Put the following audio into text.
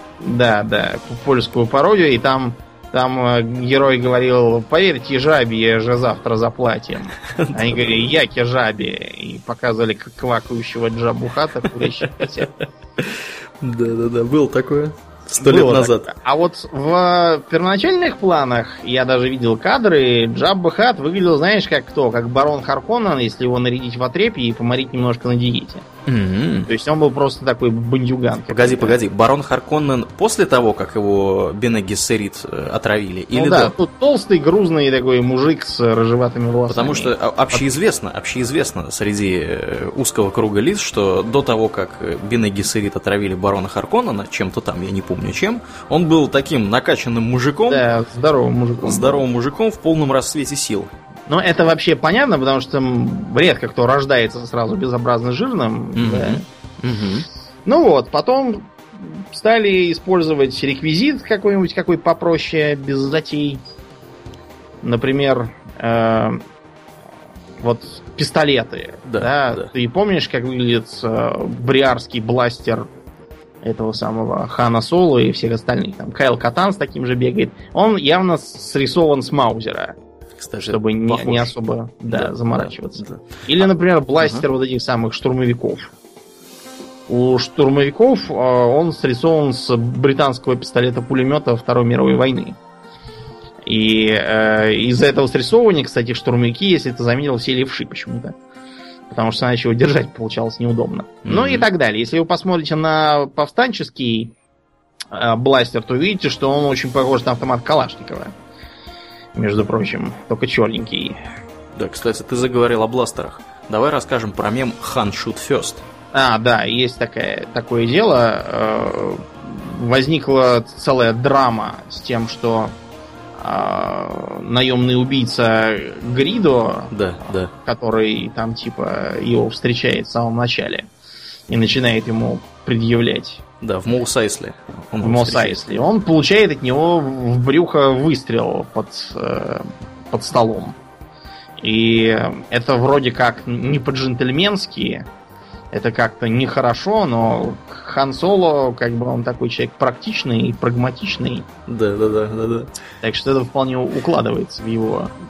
Да, да, польскую пародию, и там, там э, герой говорил, поверьте жабе, же завтра заплатим. Они говорили, яке жабе, и показывали к- квакающего джабухата, курящего. Да-да-да, был такое. Сто лет назад. А вот в первоначальных планах я даже видел кадры. Джабба Хат выглядел, знаешь, как кто? Как барон Харконнен, если его нарядить в отрепье и поморить немножко на диете. Мгм. То есть он был просто такой бандюган. Погоди, какой-то. погоди. Барон Харконнен после того, как его Бене Гессерит э, отравили? Ну Или да, до? тут толстый, грузный такой мужик с рыжеватыми волосами. Потому что а- общеизвестно, общеизвестно среди э, узкого круга лиц, что до того, как э, Бене Гессерит отравили барона Харконнена, чем-то там, я не помню чем, он был таким накачанным мужиком, Да, здоровым мужиком. здоровым мужиком в полном расцвете сил. Но это вообще понятно, потому что редко кто рождается сразу безобразно жирным. Мгм. да. Мгм. Ну вот, потом стали использовать реквизит какой-нибудь, какой попроще, без затей. Например, э, вот пистолеты. Да, да. Ты помнишь, как выглядит э, бриарский бластер этого самого Хана Соло и всех остальных? Там Кайл Катан с таким же бегает. Он явно срисован с Маузера, Кстати, чтобы не, не особо да, Да, заморачиваться. да, да. Или, например, бластер вот этих самых штурмовиков. У штурмовиков э, он срисован с британского пистолета-пулемета Второй мировой войны. И э, из-за этого срисовывания, кстати, штурмовики, если ты заметил, все левши почему-то. Потому что иначе его держать получалось неудобно. Ну и так далее. Если вы посмотрите на повстанческий э, бластер, то увидите, что он очень похож на автомат Калашникова. Между прочим, только черненький. Да, кстати, ты заговорил о бластерах. Давай расскажем про мем «Хан shoot first». А, да, есть такая, такое дело. Э, Возникла целая драма с тем, что э, наемный убийца Гридо, Да, да. который там типа его встречает в самом начале и начинает ему предъявлять Да, в Моус Айсли. Он в его Мос встречает. Айсли. Он получает от него в брюхо выстрел под, э, под столом. И это вроде как не по-джентльменски, это как-то нехорошо, но Хан Соло, как бы он такой человек практичный и прагматичный, Да, да, да, да, да. так что это вполне укладывается в его...